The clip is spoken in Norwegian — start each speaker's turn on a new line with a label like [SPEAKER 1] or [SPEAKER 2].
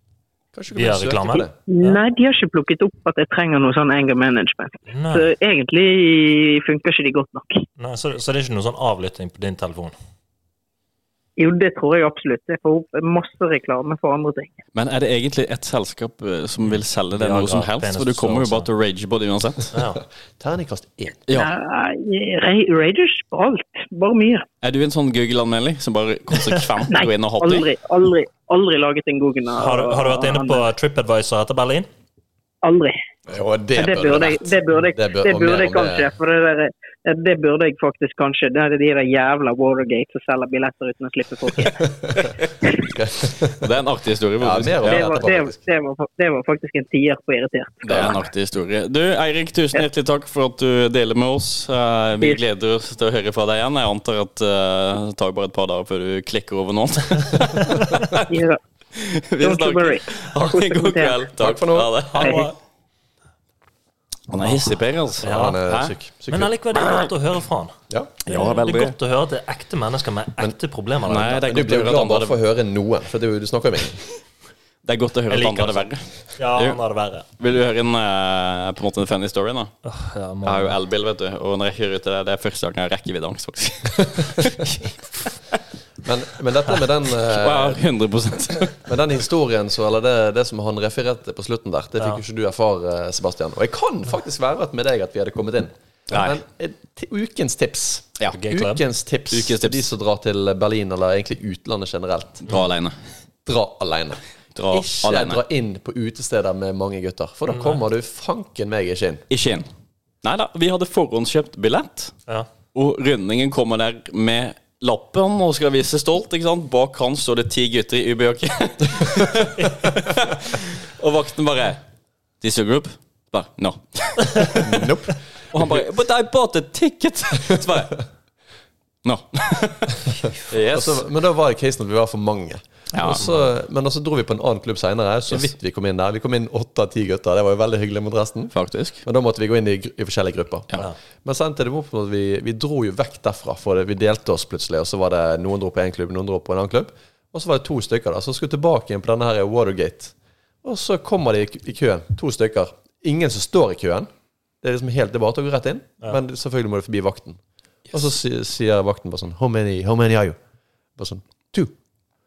[SPEAKER 1] kanskje
[SPEAKER 2] Vi
[SPEAKER 1] du
[SPEAKER 2] har
[SPEAKER 1] kan søke
[SPEAKER 2] reklame.
[SPEAKER 1] på det?
[SPEAKER 3] Nei, de har ikke plukket opp at jeg trenger noe sånn anger management. Så
[SPEAKER 2] Nei.
[SPEAKER 3] egentlig funker ikke de godt nok.
[SPEAKER 2] Nei, så, så det er ikke noe sånn avlytting på din telefon?
[SPEAKER 3] Jo, det tror jeg absolutt. Jeg får opp masse reklame for andre ting.
[SPEAKER 4] Men er det egentlig et selskap eh, som vil selge deg
[SPEAKER 2] Ja,
[SPEAKER 4] noe som
[SPEAKER 2] ja,
[SPEAKER 4] helst? For
[SPEAKER 2] penis
[SPEAKER 4] du kommer jo
[SPEAKER 2] også.
[SPEAKER 4] bare til å rage på det uansett.
[SPEAKER 2] Ja.
[SPEAKER 1] Terningkast 1.
[SPEAKER 4] Ja.
[SPEAKER 3] Nei, Ra- Raiders på alt. Bare mye.
[SPEAKER 4] Er du en sånn Google-anmelder som bare konsekvent
[SPEAKER 3] Nei,
[SPEAKER 4] går inn og hater?
[SPEAKER 3] aldri, aldri, aldri laget en Google.
[SPEAKER 2] Har, du, har du vært inne på TripAdvisor etter Berlin?
[SPEAKER 3] Aldri.
[SPEAKER 1] Jo, det,
[SPEAKER 3] Ja, det burde jeg, det burde jeg,
[SPEAKER 1] Det bør-
[SPEAKER 3] det
[SPEAKER 1] og
[SPEAKER 3] burde
[SPEAKER 1] mer
[SPEAKER 3] jeg
[SPEAKER 1] om det.
[SPEAKER 3] kanskje. For det, der, ja, det burde jeg faktisk kanskje. Det er de der jævla Watergate som selger billetter uten å slippe folk inn.
[SPEAKER 4] Det er en artig historie.
[SPEAKER 1] Ja, mer
[SPEAKER 4] faktisk.
[SPEAKER 1] om
[SPEAKER 3] Det
[SPEAKER 1] det
[SPEAKER 3] var,
[SPEAKER 1] etterpå.
[SPEAKER 3] det,
[SPEAKER 1] faktisk.
[SPEAKER 3] det, var, det var faktisk en tier på irritert.
[SPEAKER 4] Det er en artig historie. Du, Eirik, tusen hjertelig takk for at du deler med oss. Eh, Vi gleder oss til å høre fra deg igjen. Jeg antar at eh, det tar bare et par dager før du klikker over noen.
[SPEAKER 3] Ja,
[SPEAKER 4] Vi
[SPEAKER 3] Don't you worry.
[SPEAKER 4] snakkes. Ha en god kveld.
[SPEAKER 1] Takk for nå.
[SPEAKER 4] Ha det.
[SPEAKER 2] Han var,
[SPEAKER 4] Han er hissig, Per, altså.
[SPEAKER 1] Ja, han er
[SPEAKER 4] Hæ?
[SPEAKER 1] syk. syk
[SPEAKER 2] men
[SPEAKER 1] gutt.
[SPEAKER 2] allikevel, det er godt å høre fra han.
[SPEAKER 1] ja.
[SPEAKER 2] Ja, det er godt å høre at det er ekte mennesker med ekte problemer. der
[SPEAKER 4] Nei,
[SPEAKER 2] ute.
[SPEAKER 4] det
[SPEAKER 1] Men
[SPEAKER 4] er
[SPEAKER 1] du blir
[SPEAKER 4] godt å
[SPEAKER 1] jo
[SPEAKER 4] høre at
[SPEAKER 1] glad
[SPEAKER 4] han
[SPEAKER 1] bare
[SPEAKER 4] hadde,
[SPEAKER 1] for å høre noen, for det, er jo- du snakker jo med ingen.
[SPEAKER 4] det, er godt å høre
[SPEAKER 2] Jeg
[SPEAKER 4] at han
[SPEAKER 2] liker
[SPEAKER 4] hadde
[SPEAKER 2] han
[SPEAKER 4] verre.
[SPEAKER 2] Ja, han har det verre.
[SPEAKER 4] Vil du høre en, eh, på en måte en funny story? nå?
[SPEAKER 2] Åh, ja,
[SPEAKER 4] Jeg har
[SPEAKER 2] man,
[SPEAKER 4] jo elbil, vet du. Og når jeg kjører ut til det, det er første gang jeg har rekkeviddeangst, faktisk.
[SPEAKER 1] Men, men dette med den, eh,
[SPEAKER 4] Wow, 100
[SPEAKER 1] med den historien, så, eller det, det som han refererte på slutten der, det fikk jo ikke du erfare, eh, Sebastian. Og jeg kan faktisk være at med deg at vi hadde kommet inn.
[SPEAKER 4] Nei.
[SPEAKER 1] Men eh, ti- ukens tips.
[SPEAKER 4] Ja.
[SPEAKER 2] Club.
[SPEAKER 1] Ukens tips,
[SPEAKER 4] Ukens tips.
[SPEAKER 1] De som drar til Berlin, eller egentlig utlandet generelt,
[SPEAKER 4] Dra alene.
[SPEAKER 1] dra alene.
[SPEAKER 4] Dra
[SPEAKER 1] ikke
[SPEAKER 4] alene. Mm.
[SPEAKER 1] dra inn på utesteder med mange gutter, for da kommer du fanken meg ikke inn.
[SPEAKER 4] Ikke inn. Nei da, vi hadde forhåndskjøpt billett.
[SPEAKER 2] ja.
[SPEAKER 4] Og rønningen kommer der med lappen og skal vise stolt. ikke sant? Bak han står det ti gutter i UB-jakke. og vakten bare This your group? Bare, no.
[SPEAKER 1] Nope.
[SPEAKER 4] Og han bare But I bought a ticket! Så bare No. yes.
[SPEAKER 1] Så, men da var det casen at vi var for mange.
[SPEAKER 4] Ja.
[SPEAKER 1] Og så- men så dro vi på en annen klubb seinere, så vidt vi kom inn der. Vi kom inn åtte av ti gutter. Det var jo veldig hyggelig mot resten.
[SPEAKER 4] Faktisk.
[SPEAKER 1] Men da måtte vi gå inn i, gr- i forskjellige grupper.
[SPEAKER 4] Ja.
[SPEAKER 1] Men så endte det opp med at vi, vi dro jo vekk derfra. For det, vi delte oss plutselig, og så var det noen dro på én klubb, noen dro på en annen klubb. Og så var det to stykker da, som skulle tilbake igjen på denne her Watergate. Og så kommer de i, k- i køen, to stykker. Ingen som står i køen. Det er liksom helt, det er bare til å gå rett inn. Men selvfølgelig må du forbi vakten. Og så si- sier vakten bare sånn How many, how many are you? Bare sånn Two.